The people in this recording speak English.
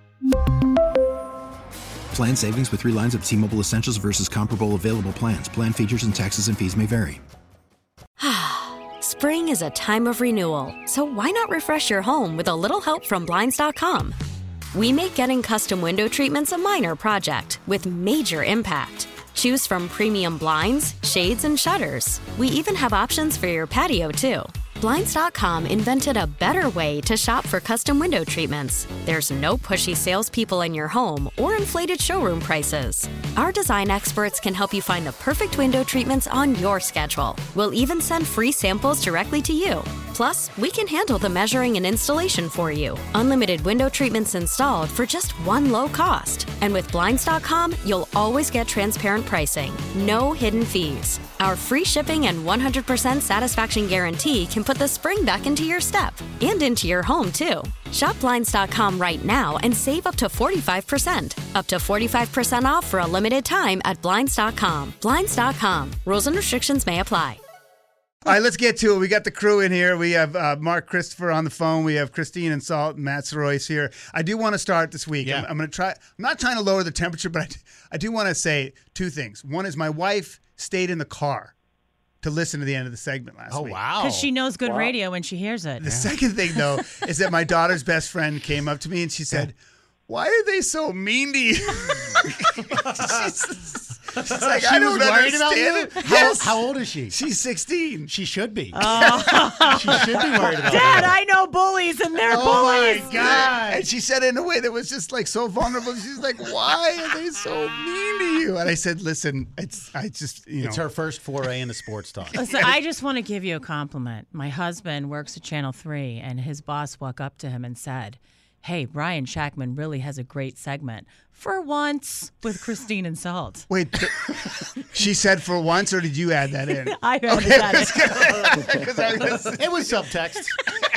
Plan savings with three lines of T Mobile Essentials versus comparable available plans. Plan features and taxes and fees may vary. Spring is a time of renewal, so why not refresh your home with a little help from Blinds.com? We make getting custom window treatments a minor project with major impact. Choose from premium blinds, shades, and shutters. We even have options for your patio, too. Blinds.com invented a better way to shop for custom window treatments. There's no pushy salespeople in your home or inflated showroom prices. Our design experts can help you find the perfect window treatments on your schedule. We'll even send free samples directly to you. Plus, we can handle the measuring and installation for you. Unlimited window treatments installed for just one low cost. And with Blinds.com, you'll always get transparent pricing, no hidden fees. Our free shipping and 100% satisfaction guarantee can put the spring back into your step and into your home, too. Shop Blinds.com right now and save up to 45%. Up to 45% off for a limited time at Blinds.com. Blinds.com. Rules and restrictions may apply. All right, let's get to it. We got the crew in here. We have uh, Mark Christopher on the phone. We have Christine and Salt and Matt Sorois here. I do want to start this week. Yeah. I'm, going to try. I'm not trying to lower the temperature, but I, do- I do want to say two things. One is my wife stayed in the car to listen to the end of the segment last Oh week. wow! Because she knows good radio when she hears it. The second thing, though, is that my daughter's best friend came up to me and she said, "Why are they so mean to you?" she's, she's like, "I She don't was worried about understand you? it." How, Yes. how old is she? She's 16. She should be. she should be worried about Dad, you. I know bullies and they're Oh bullies. my God! And she said it in a way that was just like so vulnerable. She's like, "Why are they so mean to you?" And I said, "Listen, it's I just you know." It's her first foray into sports talk. Listen, I just want to give you a compliment. My husband works at Channel 3, and his boss walked up to him and said, Hey, Brian Shackman really has a great segment for once with Christine and Salt. Wait, th- she said for once, or did you add that in? I heard that. Because I was, It was subtext.